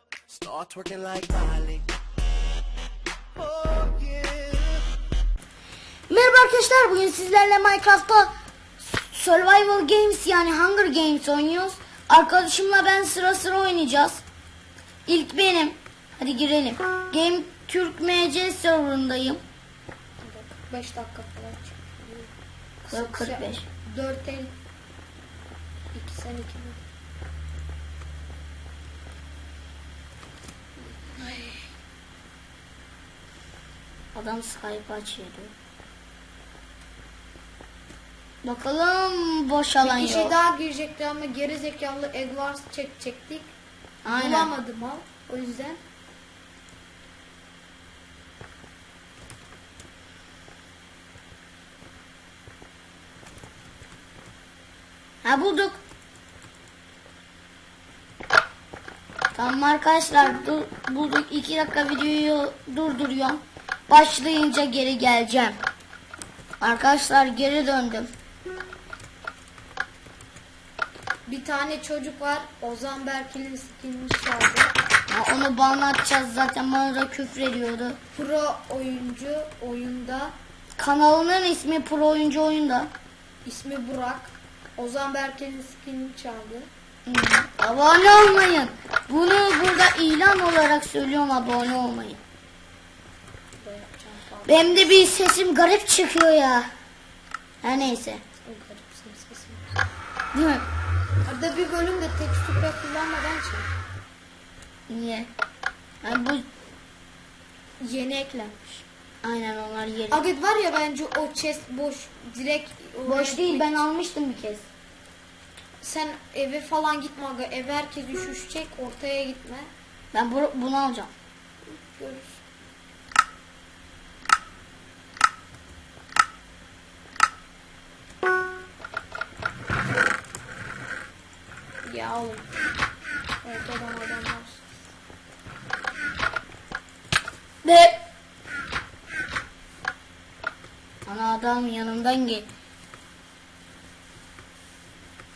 start twerking like Miley. Oh yeah. Merhaba arkadaşlar bugün sizlerle Minecraft'ta Survival Games yani Hunger Games oynuyoruz. Arkadaşımla ben sıra sıra oynayacağız. İlk benim. Hadi girelim. Game Türk MC serverındayım. 5 dakika falan çıkıyor. 45. 4 el 2 sen 2 Adam Skype açıyordu. Bakalım boş alan Bir kişi yok. daha girecekti ama geri zekalı Edwards çekecektik. Aynen. Bulamadım al. O yüzden Ha bulduk. Tamam arkadaşlar dur, bulduk. iki dakika videoyu durduruyorum. Başlayınca geri geleceğim. Arkadaşlar geri döndüm. bir tane çocuk var. Ozan Berkin'in skinini çaldı. Onu banlatacağız zaten bana da küfür ediyordu. Pro oyuncu oyunda. Kanalının ismi Pro Oyuncu Oyunda. ismi Burak. Ozan Berkin'in skinini çaldı. Abone olmayın. Bunu burada ilan olarak söylüyorum abone olmayın. Benim de bir sesim garip çıkıyor ya. Her neyse. Değil mi? Arada bir bölümde tekstür kullanmadan çek. Niye? Yani bu Yeni eklenmiş. aynen onlar yeri. Adet var ya bence o chest boş. Direkt Boş değil ben almıştım bir kez. Sen eve falan gitme aga. Ev herkes üşüşecek. Ortaya gitme. Ben bu, bunu alacağım. Görürüz. Ya oğlum. Ortadan adamlar. Ve Ana adam yanımdan gel.